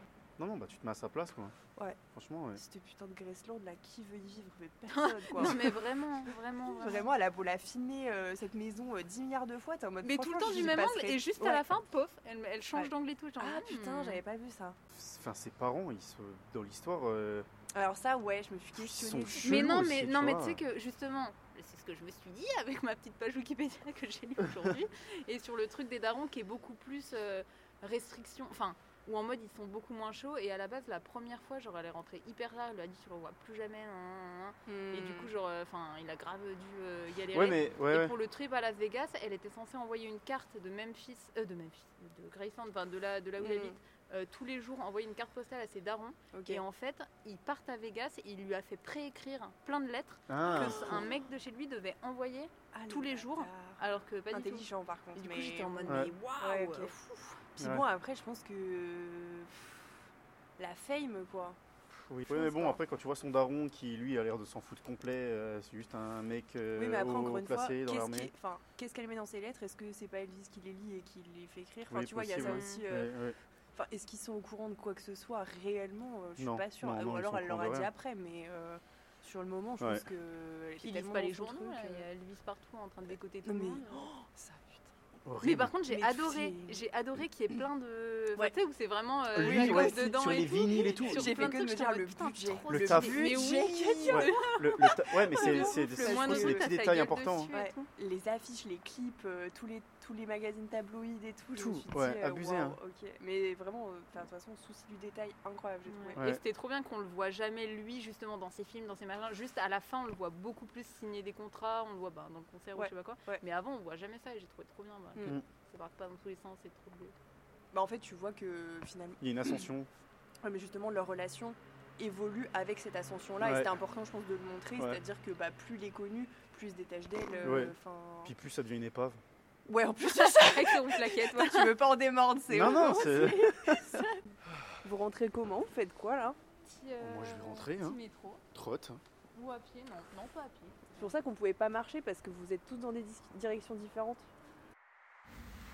Non, non, bah tu te mets à sa place, quoi. Ouais. Franchement, ouais. Cette putain de Graceland là, qui veut y vivre Mais personne quoi. Non, mais vraiment, vraiment, euh, Vraiment, elle a beau la filmer, euh, cette maison, euh, 10 milliards de fois, t'es en mode. Mais tout le franchement, temps j'y du même angle passerai- et juste Ouais. à la fin, pof, elle, elle change Ouais. d'angle et tout. Genre, Ah hmm. putain, j'avais pas vu ça. Enfin, ses parents, ils sont dans l'histoire. euh, Alors, ça, ouais, je me suis Ils questionnée. sont Mais chelou non, aussi, mais tu non, mais vois. tu sais que justement, c'est ce que je me suis dit avec ma petite page Wikipédia que j'ai lue aujourd'hui et sur le truc des darons qui est beaucoup plus euh, restriction, enfin ou en mode ils sont beaucoup moins chauds et à la base la première fois genre elle est rentrée hyper tard, elle lui a dit tu le revois plus jamais, nan, nan, nan, nan. et du coup genre euh, enfin il a grave dû euh, galérer. Hmm. Ouais, mais ouais, et ouais. pour le trip à Las Vegas, elle était censée envoyer une carte de Memphis, euh, de Memphis, de Graceland, enfin de là, de là où elle Hmm. Mm. habite, euh, tous les jours envoyer une carte postale à ses darons. Ok. Et en fait, ils partent à Vegas et il lui a fait préécrire plein de lettres Ah, que un mec de chez lui devait envoyer, Ah, tous les jours. bâtard. alors que pas du tout. Intelligent par contre. Et du coup, mais- j'étais en mode, Ouais. mais waouh! Ouais, ok. euh, Puis Ouais. bon, après, je pense que. La fame, quoi. oui. je Ouais, mais pense bon, pas. après, quand tu vois son daron qui, lui, a l'air de s'en foutre complet, euh, c'est juste un mec euh, oui, mais après, haut encore une fois, placé dans qu'est-ce l'armée. qui- enfin, qu'est-ce qu'elle met dans ses lettres Est-ce que c'est pas Elvis qui les lit et qui les fait écrire Enfin, Oui, tu vois, il y a ça ouais. aussi. possible, Ouais, euh, ouais. Enfin, est-ce qu'ils sont au courant de quoi que ce soit réellement euh, Je suis Non, pas sûre. non, non, Ou ils alors sont elle au leur a courant de dit rien. après, mais euh, sur le moment, je Ouais. pense que. elle était Ils lisent tellement pas dans les son journaux, truc, là, euh, il y a- elles lisent partout en train de décoter tout Non, le mais- monde. oh, ça, putain. Mais Horrible. par contre, j'ai Mais tout adoré, est- j'ai adoré qu'il y ait plein de. enfin, Ouais. Tu sais, où c'est vraiment. euh, Lui, la ouais, gosse dedans sur et les tout. vinyles et tout. Sur J'ai plein fait de que de trucs, me dire j'étais en le mode, putain, budget. trop Le bien. taf. Mais oui, Ouais, le, le ta- Mais ouais, mais c'est ouf, c'est- le c'est- je moindre pense que c'est des truc, petits t'as ta détails gueule importants. dessus. hein. et Ouais, tout. les affiches, les clips, euh, tous, les, tous les magazines tabloïdes et tout. je me Tout, suis dit, ouais, euh, abusé, waouh, hein. ok. Mais vraiment, euh, enfin, de toute façon, souci du détail incroyable, j'ai trouvé. Ouais. Ouais. Et c'était trop bien qu'on le voit jamais lui justement dans ses films, dans ses machins. Juste à la fin, on le voit beaucoup plus signer des contrats, on le voit bah, dans le concert ou Ouais, je sais pas quoi. ouais. Mais avant, on voit jamais ça et j'ai trouvé trop bien. bah, Mm. Ça part pas dans tous les sens, c'est trop beau. Bah, en fait, tu vois que finalement, Il y a une ascension. ouais, mais justement, leur relation évolue avec cette ascension-là. Et Ouais. c'était important, je pense, de le montrer. Ouais. C'est-à-dire que bah, plus il est connu, plus il se détache d'elle. Ouais. euh, enfin Puis plus ça devient une épave. Ouais, en plus, Avec ses rondes plaquettes, ouais. tu veux pas en démordre, c'est Non, bon. non, c'est. Vous rentrez comment Vous faites quoi là Petit, euh, Moi, je vais rentrer, Petit hein. métro. Trotte. Ou à pied, non, non pas à pied. C'est pour ça qu'on pouvait pas marcher parce que vous êtes tous dans des dis- directions différentes.